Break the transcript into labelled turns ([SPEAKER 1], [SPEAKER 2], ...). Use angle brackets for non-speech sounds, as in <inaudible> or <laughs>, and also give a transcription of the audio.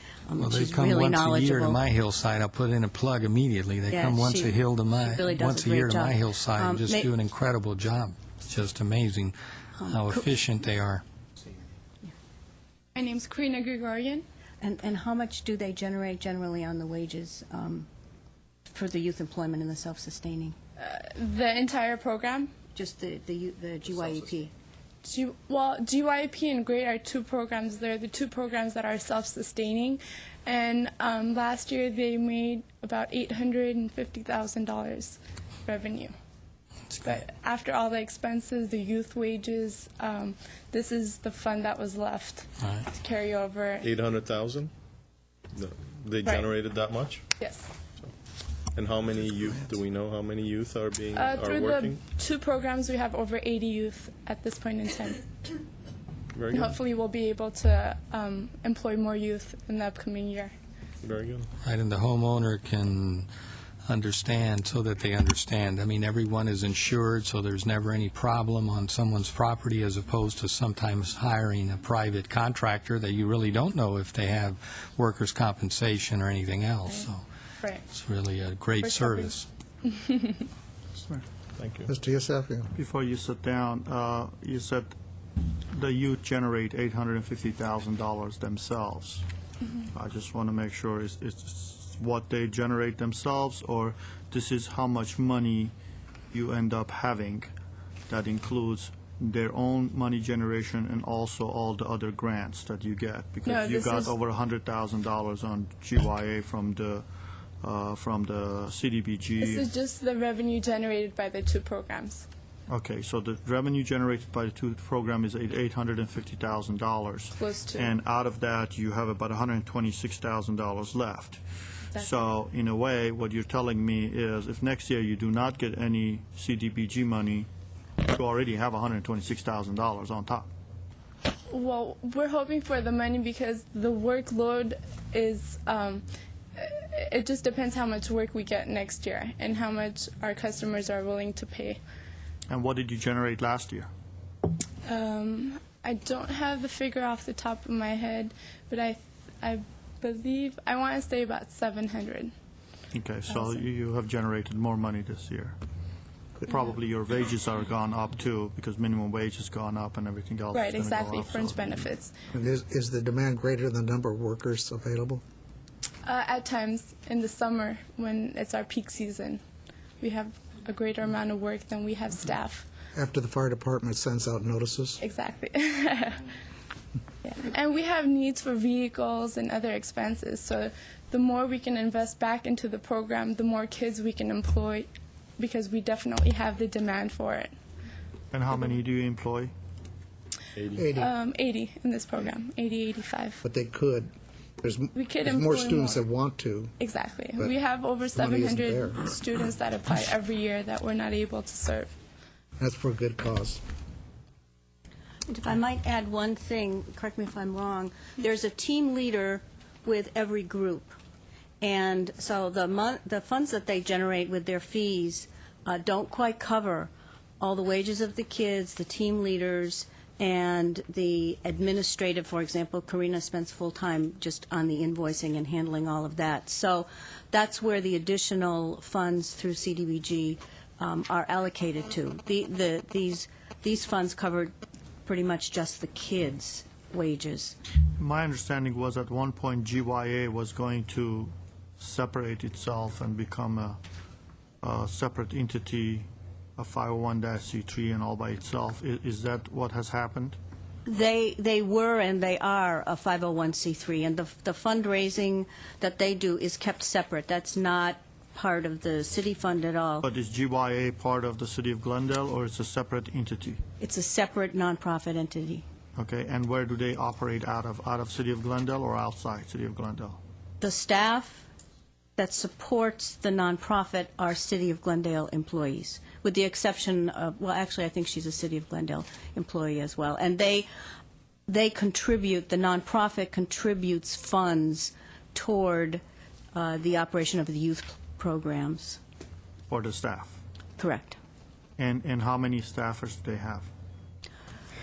[SPEAKER 1] Um,
[SPEAKER 2] Well, they
[SPEAKER 1] she's
[SPEAKER 2] come
[SPEAKER 1] really
[SPEAKER 2] once a year to
[SPEAKER 1] knowledgeable.
[SPEAKER 2] my hillside. I'll put in a plug immediately. They
[SPEAKER 1] Yeah,
[SPEAKER 2] come once
[SPEAKER 1] she
[SPEAKER 2] a hill to my,
[SPEAKER 1] really does
[SPEAKER 2] once
[SPEAKER 1] a
[SPEAKER 2] a year
[SPEAKER 1] great
[SPEAKER 2] to my
[SPEAKER 1] job.
[SPEAKER 2] hillside and
[SPEAKER 1] Um,
[SPEAKER 2] just
[SPEAKER 1] may- Um,
[SPEAKER 2] do an incredible job. It's just amazing how
[SPEAKER 1] cool.
[SPEAKER 2] efficient they are.
[SPEAKER 3] My name's Karina Gregorian.
[SPEAKER 1] And, and how much do they generate generally on the wages um, for the youth employment and the self-sustaining?
[SPEAKER 3] The entire program,
[SPEAKER 1] Just the, the you- the GYEP?
[SPEAKER 3] G- well, GYP and GRADE are two programs. They're the two programs that are self-sustaining, and um, last year they made about eight hundred and fifty thousand dollars revenue. But after all the expenses, the youth wages, um, this is the fund that was left
[SPEAKER 2] Right.
[SPEAKER 3] to carry over.
[SPEAKER 4] 800,000? No, They
[SPEAKER 3] Right.
[SPEAKER 4] generated that much?
[SPEAKER 3] Yes.
[SPEAKER 4] And how many youth, do we know how many youth are being,
[SPEAKER 3] Uh,
[SPEAKER 4] are
[SPEAKER 3] through the
[SPEAKER 4] working?
[SPEAKER 3] two programs, we have over 80 youth at this point in time.
[SPEAKER 4] Very
[SPEAKER 3] And
[SPEAKER 4] good,
[SPEAKER 3] hopefully, we'll be able to um, employ more youth in the upcoming year.
[SPEAKER 4] very good.
[SPEAKER 2] Right, and the homeowner can understand so that they understand. I mean, everyone is insured, so there's never any problem on someone's property as opposed to sometimes hiring a private contractor that you really don't know if they have workers' compensation or anything else. So
[SPEAKER 3] Right.
[SPEAKER 2] it's really a great
[SPEAKER 3] First helping.
[SPEAKER 2] service.
[SPEAKER 4] Thank you.
[SPEAKER 5] Mr. Yusefian.
[SPEAKER 6] Before you sit down, uh, you said the youth generate $850,000 themselves.
[SPEAKER 3] Mm-hmm.
[SPEAKER 6] I just want to make sure it's- it's what they generate themselves, or this is how much money you end up having that includes their own money generation and also all the other grants that you get?
[SPEAKER 3] No,
[SPEAKER 6] Because you
[SPEAKER 3] this is-
[SPEAKER 6] got over $100,000 on GYA from the, uh, from the CDBG.
[SPEAKER 3] This is just the revenue generated by the two programs.
[SPEAKER 6] Okay, so the revenue generated by the two program is eight eight hundred and fifty thousand dollars.
[SPEAKER 3] Close to.
[SPEAKER 6] And out of that, you have about hundred and twenty-six thousand dollars left.
[SPEAKER 3] That's-
[SPEAKER 6] So, in a way, what you're telling me is, if next year you do not get any CDBG money, you already have hundred and twenty-six thousand dollars on top.
[SPEAKER 3] Well, we're hoping for the money because the workload is. Um, it- it just depends how much work we get next year and how much our customers are willing to pay.
[SPEAKER 6] And what did you generate last year?
[SPEAKER 3] Um, I don't have the figure off the top of my head, but I, I believe I want to say about 700.
[SPEAKER 6] Okay, so you you have generated more money this year. Probably your wages are gone up too, because minimum wage has gone up and everything else is
[SPEAKER 3] Right,
[SPEAKER 6] gonna go
[SPEAKER 3] exactly.
[SPEAKER 6] up, so-
[SPEAKER 3] Fringe benefits.
[SPEAKER 5] And Is, is the demand greater than the number of workers available?
[SPEAKER 3] Uh, at times in the summer when it's our peak season, we have a greater amount of work than we have
[SPEAKER 5] Mm-hmm.
[SPEAKER 3] staff.
[SPEAKER 5] After the fire department sends out notices?
[SPEAKER 3] Exactly. <laughs> Yeah. And we have needs for vehicles and other expenses. So the more we can invest back into the program, the more kids we can employ because we definitely have the demand for it.
[SPEAKER 6] And how many do you employ?
[SPEAKER 5] 80,
[SPEAKER 3] Um, 80 in this program, 80, 85.
[SPEAKER 5] but they could. There's, m-
[SPEAKER 3] We could
[SPEAKER 5] there's more
[SPEAKER 3] employ
[SPEAKER 5] students
[SPEAKER 3] more.
[SPEAKER 5] that want to.
[SPEAKER 3] Exactly.
[SPEAKER 5] But
[SPEAKER 3] We have over
[SPEAKER 5] money isn't
[SPEAKER 3] 700
[SPEAKER 5] there.
[SPEAKER 3] students that
[SPEAKER 5] <laughs>
[SPEAKER 3] apply every year that we're not able to serve.
[SPEAKER 5] That's for a good cause.
[SPEAKER 1] And if I might add one thing, correct me if I'm wrong, there's a team leader with every group. And so the mon, the funds that they generate with their fees uh, don't quite cover all the wages of the kids, the team leaders, and the administrative, for example, Karina spends full time just on the invoicing and handling all of that. So that's where the additional funds through CDBG um, are allocated to. The, the, these, these funds covered pretty much just the kids' wages.
[SPEAKER 6] My understanding was at one point GYA was going to separate itself and become a, a separate entity, a 501c3 and all by itself. I- Is that what has happened?
[SPEAKER 1] They, they were and they are a 501c3, and the, the fundraising that they do is kept separate. That's not part of the city fund at all.
[SPEAKER 6] But is GYA part of the city of Glendale or it's a separate entity?
[SPEAKER 1] It's a separate nonprofit entity.
[SPEAKER 6] Okay, and where do they operate out of? Out of city of Glendale or outside city of Glendale?
[SPEAKER 1] The staff that supports the nonprofit are City of Glendale employees, with the exception of, well, actually, I think she's a City of Glendale employee as well. And they, they contribute, the nonprofit contributes funds toward uh, the operation of the youth programs.
[SPEAKER 6] For the staff?
[SPEAKER 1] Correct.
[SPEAKER 6] And, and how many staffers do they have?